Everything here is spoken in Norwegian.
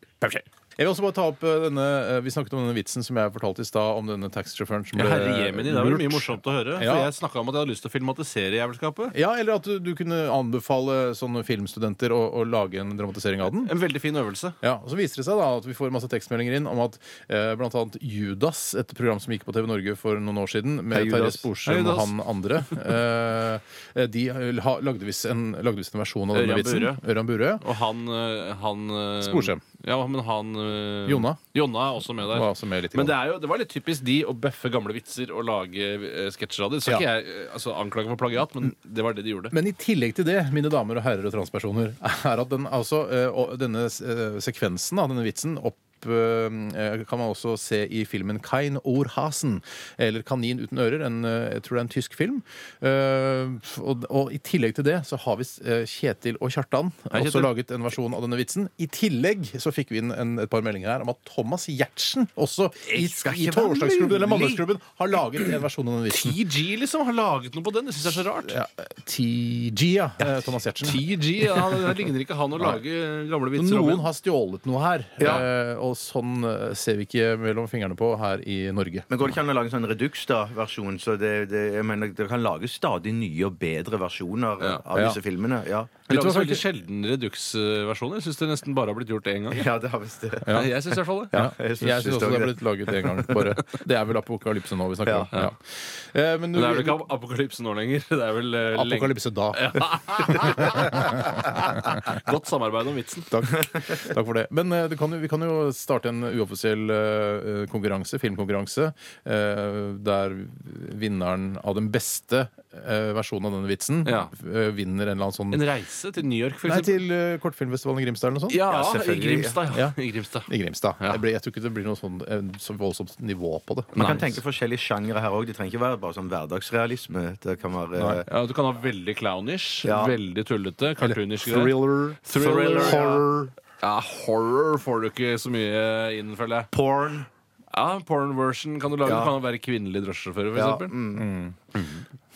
Pause. Jeg vil også bare ta opp eh, denne eh, Vi snakket om denne vitsen som jeg fortalte i stad, om denne taxisjåføren som Ja, Herre Jemini, det var jo mye morsomt å høre. Ja. For jeg snakka om at jeg hadde lyst til å filmatisere jævelskapet. Ja, eller at du, du kunne anbefale sånne filmstudenter å, å lage en dramatisering av den. En veldig fin øvelse. Ja, og Så viser det seg da at vi får masse tekstmeldinger inn om at eh, bl.a. Judas, et program som gikk på TV Norge for noen år siden, med Hei, Terje Hei, Judas. Sporsem og Judas. han andre eh, De ha, lagde visst en, lagde visst en versjon av Ørjan denne vitsen. Burøe. Ørjan Burøe. Og han, eh, han eh, Sporsem. Ja, men han eh, Jonna. Jonna er også med der. Var også med litt i men det, gang. er jo, det var litt typisk de å bøffe gamle vitser og lage eh, sketsjer av det. Så Ja. ikke jeg eh, altså, anklage for plagiat, men det var det de gjorde. Men i tillegg til det, mine damer og herrer og transpersoner, er at den, altså, eh, og denne eh, sekvensen av denne vitsen opp klipp eh, kan man også se i filmen Kein Orhasen, eller Kanin uten ører. En, eh, jeg tror det er en tysk film. Eh, og, og i tillegg til det så har vi eh, Kjetil og Kjartan Kjetil. også laget en versjon av denne vitsen. I tillegg så fikk vi inn en, et par meldinger her om at Thomas Giertsen også i, skal i ikke være Torsdagsklubben eller mulig. Mandagsklubben har laget en versjon av denne vitsen. TG liksom har laget noe på den. Det syns jeg er så rart. Ja, TG, ja. eh, Thomas Giertsen. TG, ja, Det ligner ikke han å lage gamle vitser om Noen igjen. har stjålet noe her, Ja. eh, og sånn eh, ser vi ikke mellom fingrene på her i Norge. Men går det ikke an å lage en sånn Redux-versjon? Så det, det, jeg mener, det kan lages stadig nye og bedre versjoner Ja. av Ja. disse filmene. Ja, Det Vet du lages hva, veldig sjelden Redux-versjoner. Jeg syns det nesten bare har blitt gjort én gang. ja det har visst det. Nei, Jeg synes i hvert fall det. Ja, jeg jeg synes- syns synes også det er det. blitt laget én gang. Bare. Det er vel apokalypse nå vi snakker Ja. om. Ja. Eh, Men Men, det er vel ikke ap- apokalypse nå lenger. Det er vel eh, lenge- apokalypse da. Godt samarbeid om vitsen. Takk. Takk for det. Men eh, det kan jo, vi kan jo starte en uoffisiell eh, konkurranse, filmkonkurranse, eh, der vinneren av den beste eh, versjonen av denne vitsen Ja. eh, vinner en eller annen sånn En reise til New York, for Nei, eksempel. til eh, kortfilmfestivalen i Grimstad eller noe sånt? Ja, Ja, i selvfølgelig. Grimstad. Ja. Ja. I Grimstad. I Grimstad. Ja. Jeg, blir, jeg tror ikke det blir noe sånn, eh, så voldsomt nivå på det. Man kan Nice. tenke forskjellige sjangre her òg. Det trenger ikke være bare sånn hverdagsrealisme. Det kan være eh, Ja, du kan ha veldig clownish, Ja. veldig tullete, cartoonish greier. Thriller, Thriller, ja. horror Ja, horror får du ikke så mye inn, føler jeg. porn. Ja, Porn version kan du lage. Du Ja. kan være kvinnelig drosjesjåfør, for Ja, eksempel. mm.